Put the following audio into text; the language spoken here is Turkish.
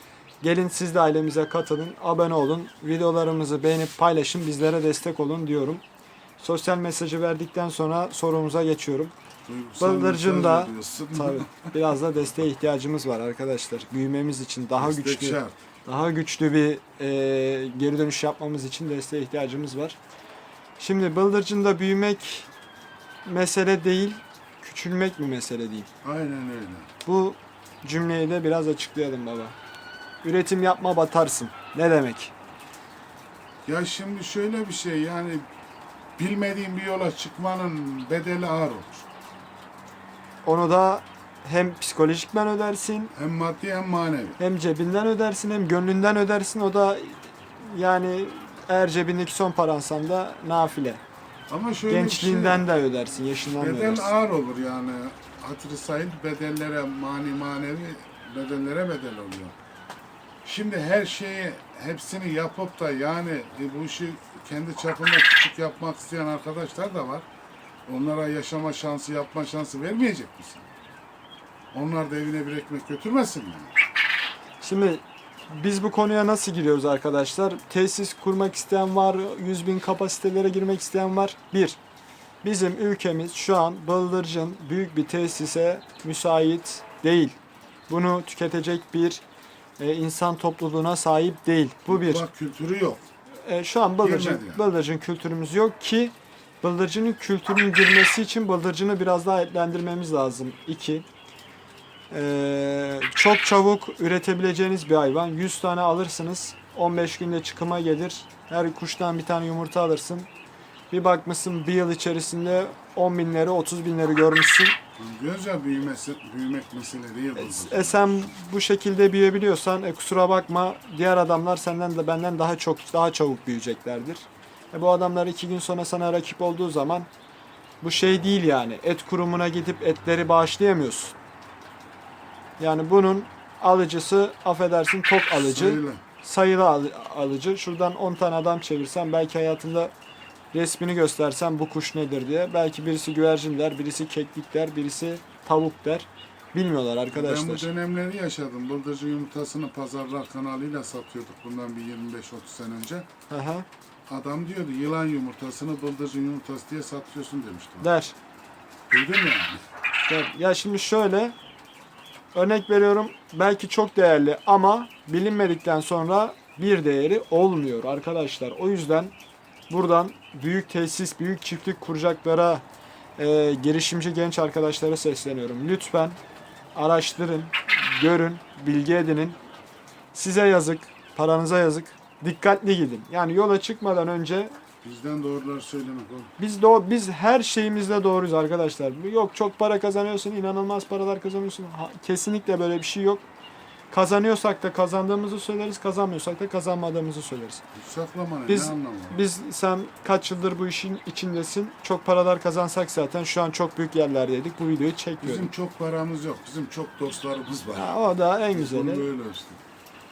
Gelin siz de ailemize katılın, abone olun, videolarımızı beğenip paylaşın, bizlere destek olun diyorum. Sosyal mesajı verdikten sonra sorumuza geçiyorum. Bıldırcında tabii biraz da desteğe ihtiyacımız var arkadaşlar. Büyümemiz için daha Destek güçlü şart. daha güçlü bir e, geri dönüş yapmamız için desteğe ihtiyacımız var. Şimdi bıldırcında büyümek mesele değil, küçülmek mi mesele değil? Aynen öyle. Bu cümleyi de biraz açıklayalım baba. Üretim yapma batarsın. Ne demek? Ya şimdi şöyle bir şey yani bilmediğin bir yola çıkmanın bedeli ağır olur. Onu da hem psikolojikmen ödersin, Hem maddi hem manevi. hem cebinden ödersin, hem gönlünden ödersin. O da yani eğer cebindeki son paransan da nafile. Ama şöyle Gençliğinden bir de ödersin, yaşından şey, da bedel ödersin. ağır olur yani. Hatırı sayın bedellere, mani manevi bedellere bedel oluyor. Şimdi her şeyi hepsini yapıp da yani e, bu işi kendi çapında küçük yapmak isteyen arkadaşlar da var. Onlara yaşama şansı, yapma şansı vermeyecek misin? Onlar da evine bir ekmek götürmesin mi? Şimdi biz bu konuya nasıl giriyoruz arkadaşlar? Tesis kurmak isteyen var, 100 bin kapasitelere girmek isteyen var. Bir, bizim ülkemiz şu an bıldırcın büyük bir tesise müsait değil. Bunu tüketecek bir e, insan topluluğuna sahip değil. Bu bir. Kültürü yok. E, şu an bıldırcın, Girmedi yani. bıldırcın kültürümüz yok ki bıldırcının kültürünün girmesi için bıldırcını biraz daha etlendirmemiz lazım. İki, e, çok çabuk üretebileceğiniz bir hayvan. 100 tane alırsınız. 15 günde çıkıma gelir. Her kuştan bir tane yumurta alırsın. Bir bakmışsın bir yıl içerisinde 10 binleri 30 binleri görmüşsün. Ya büyümesi, büyümek mesele değil. bu. E sen bu şekilde büyüyebiliyorsan e, kusura bakma diğer adamlar senden de benden daha çok daha çabuk büyüyeceklerdir. E, bu adamlar iki gün sonra sana rakip olduğu zaman bu şey değil yani. Et kurumuna gidip etleri bağışlayamıyorsun. Yani bunun alıcısı affedersin tok alıcı, Sayılı. sayılı al- alıcı. Şuradan 10 tane adam çevirsen belki hayatında resmini göstersen bu kuş nedir diye. Belki birisi güvercin der, birisi keklik der, birisi tavuk der. Bilmiyorlar arkadaşlar. Ben bu dönemleri yaşadım. Bıldırcın yumurtasını pazarlar kanalıyla satıyorduk bundan bir 25-30 sene önce. Aha, Adam diyordu yılan yumurtasını bıldırcın yumurtası diye satıyorsun demişti. der. Duydun mu yani? der. Ya şimdi şöyle örnek veriyorum belki çok değerli ama bilinmedikten sonra bir değeri olmuyor arkadaşlar. O yüzden buradan büyük tesis, büyük çiftlik kuracaklara e, girişimci genç arkadaşlara sesleniyorum. Lütfen araştırın, görün, bilgi edinin. Size yazık, paranıza yazık. Dikkatli gidin. Yani yola çıkmadan önce Bizden doğruları söylemek oğlum. biz de biz her şeyimizde doğruyuz arkadaşlar. Yok çok para kazanıyorsun, inanılmaz paralar kazanıyorsun. Ha, kesinlikle böyle bir şey yok. Kazanıyorsak da kazandığımızı söyleriz, kazanmıyorsak da kazanmadığımızı söyleriz. Bu saklamanın Biz- ne anlamı var? Biz sen kaç yıldır bu işin içindesin? Çok paralar kazansak zaten şu an çok büyük yerlerdeydik. Bu videoyu çekmiyorduk. Bizim çok paramız yok. Bizim çok dostlarımız var. Ha, o da en Biz bunu güzeli. böyle ölçtük.